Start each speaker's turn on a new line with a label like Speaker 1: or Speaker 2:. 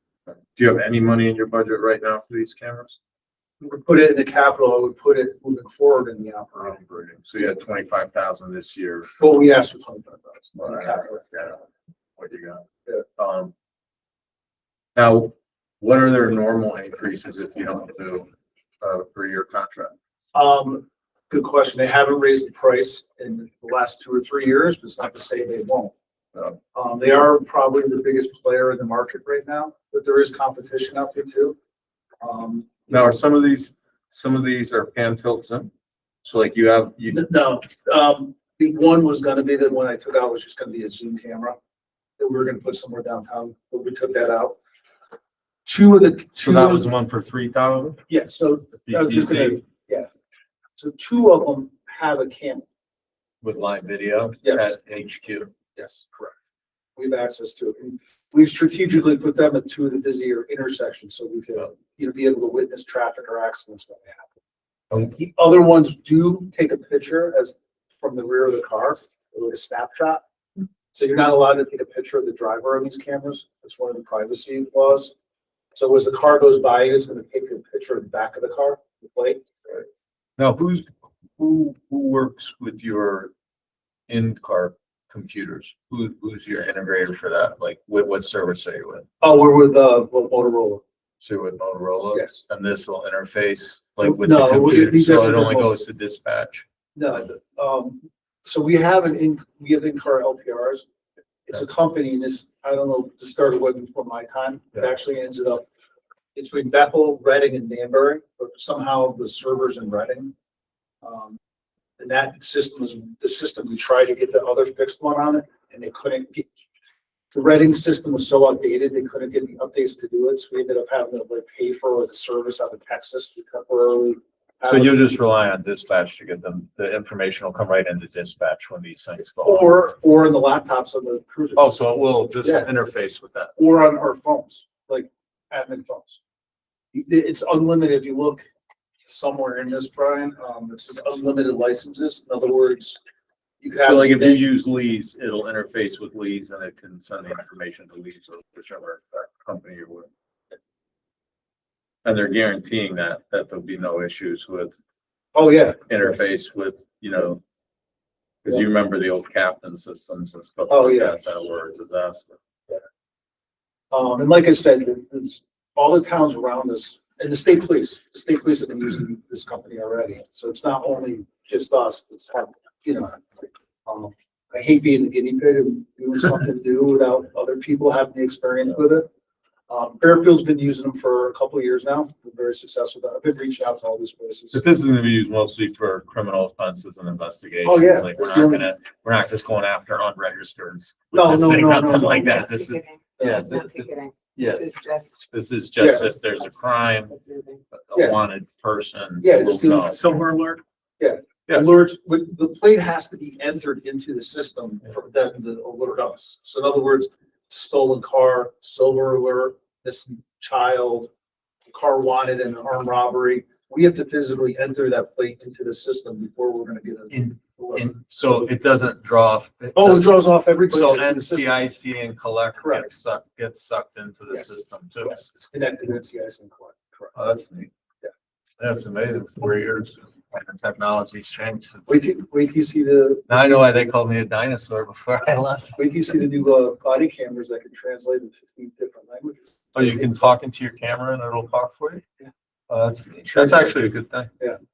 Speaker 1: Do you have any money in your budget right now for these cameras?
Speaker 2: We would put it in the capital, I would put it moving forward in the operating.
Speaker 1: Operating. Um, So you had twenty-five thousand this year.
Speaker 2: Well, we asked for twenty-five
Speaker 1: but I
Speaker 2: thousand.
Speaker 1: haven't looked at it. What you got? Um. Now, what are their normal increases if you don't do a three-year contract?
Speaker 2: Um, good question. They haven't raised the price in the last two or three years, but it's not to say they won't.
Speaker 1: No.
Speaker 2: Um, they are probably the biggest player in the market right now, but there is competition out there too. Um,
Speaker 1: Now, are some of these, some of these are pan tilts in? So like you have, you,
Speaker 2: no, um, the one was gonna be the one I took out was just gonna be a Zoom camera that we were gonna put somewhere downtown, but we took that out. Two of the,
Speaker 1: so
Speaker 2: two,
Speaker 1: that was
Speaker 2: of-
Speaker 1: the one for three thousand?
Speaker 2: yeah, so I was just gonna- Yeah. So two of them have a camera.
Speaker 1: With live video?
Speaker 2: Yes.
Speaker 1: At HQ.
Speaker 2: Yes, correct. We have access to it. And We've strategically put them at two of the busier intersections, so we could, you know, be able to witness traffic or accidents when they happen.
Speaker 1: Um,
Speaker 2: The other ones do take a picture as, from the rear of the car, like a snapshot. So you're not allowed to take a picture of the driver on these cameras. That's one of the privacy laws. So as the car goes by, it's gonna take a picture of the back of the car, the plate.
Speaker 1: Now, who's, who, who works with your in-car computers? Who, who's your integrator for that? Like, what, what service are you with?
Speaker 2: Oh, we're with, uh, Motorola.
Speaker 1: So you're with Motorola?
Speaker 2: Yes.
Speaker 1: And this will interface like with the
Speaker 2: No, it would- it'd
Speaker 1: computer,
Speaker 2: be
Speaker 1: so it
Speaker 2: different
Speaker 1: only
Speaker 2: than what-
Speaker 1: goes to dispatch.
Speaker 2: No, the- um, so we have an in, we have in-car LPRs. It's a company, and this, I don't know, this started way before my time, it
Speaker 1: Yeah.
Speaker 2: actually ends up between Bethel, Reading, and Danbury, but somehow the servers in Reading. Um, and that system is, the system, we tried to get the other fixed one on it, and they couldn't get, the Reading system was so outdated, they couldn't get the updates to do it, so we ended up having to like pay for the service out of Texas to temporarily. have
Speaker 1: So
Speaker 2: it.
Speaker 1: you'll just rely on dispatch to get them, the information will come right into dispatch when these things go. on.
Speaker 2: Or, or in the laptops on the cruiser,
Speaker 1: Oh, so it will just
Speaker 2: Yeah.
Speaker 1: interface with that.
Speaker 2: or on our phones, like admin phones. It- It's unlimited. If you look somewhere in this, Brian, um, it says unlimited licenses. In other words, you could
Speaker 1: So
Speaker 2: have.
Speaker 1: like if you use Lee's, it'll interface with Lee's and it can send the information to Lee's or whichever company you're with. And they're guaranteeing that, that there'll be no issues with
Speaker 2: Oh, yeah.
Speaker 1: interface with, you know, because you remember the old captain systems and stuff
Speaker 2: Oh,
Speaker 1: like
Speaker 2: yeah.
Speaker 1: that, that were a disaster.
Speaker 2: Um, and like I said, it- it's all the towns around us and the state police, the state police have been using this company already. So it's not only just us, it's have, you know, um, I hate being a guinea pig and doing something new without other people having the experience with it. Um, Fairfield's been using them for a couple of years now. They're very successful. I've been reaching out to all these places.
Speaker 1: But this is gonna be used mostly for criminal offenses and investigations.
Speaker 2: Oh, yeah.
Speaker 1: Like,
Speaker 2: That's
Speaker 1: we're
Speaker 2: the
Speaker 1: not
Speaker 2: only-
Speaker 1: gonna, we're not just going after unregistered.
Speaker 2: No, no,
Speaker 1: witnessing,
Speaker 2: no, no,
Speaker 1: Nothing
Speaker 2: no.
Speaker 1: like that. This is,
Speaker 3: Ticketing.
Speaker 1: yeah,
Speaker 3: It's not
Speaker 1: this-
Speaker 3: ticketing.
Speaker 1: yeah,
Speaker 3: This is just
Speaker 1: this is just if there's a crime,
Speaker 3: observing.
Speaker 1: a
Speaker 2: Yeah.
Speaker 1: wanted person.
Speaker 2: Yeah, just
Speaker 1: will
Speaker 2: do-
Speaker 1: know.
Speaker 2: Silver
Speaker 1: alert? Yeah.
Speaker 2: Alert, with- the plate has to be entered into the system for them to alert us. So in other words, stolen car, silver alert, missing child, car wanted and armed robbery. We have to physically enter that plate into the system before we're gonna get a.
Speaker 1: And, and so it doesn't draw. it
Speaker 2: Oh, it
Speaker 1: doesn't-
Speaker 2: draws off every. plate
Speaker 1: So
Speaker 2: that's in the system.
Speaker 1: NCIC and collect
Speaker 2: Correct.
Speaker 1: get sucked, get sucked into the
Speaker 2: Yes.
Speaker 1: system too.
Speaker 2: Yes, it's connected to NCIS and collect, correct.
Speaker 1: Oh, that's neat.
Speaker 2: Yeah.
Speaker 1: That's amazing, four years, and the technology's changed since.
Speaker 2: Wait, till- wait, till you see the,
Speaker 1: Now I know why they called me a dinosaur before I left.
Speaker 2: wait, till you see the new uh, body cameras that can translate in fifteen different languages.
Speaker 1: Oh, you can talk into your camera and it'll talk for you?
Speaker 2: Yeah.
Speaker 1: Oh, that's, neat. that's actually a good thing.
Speaker 2: Yeah.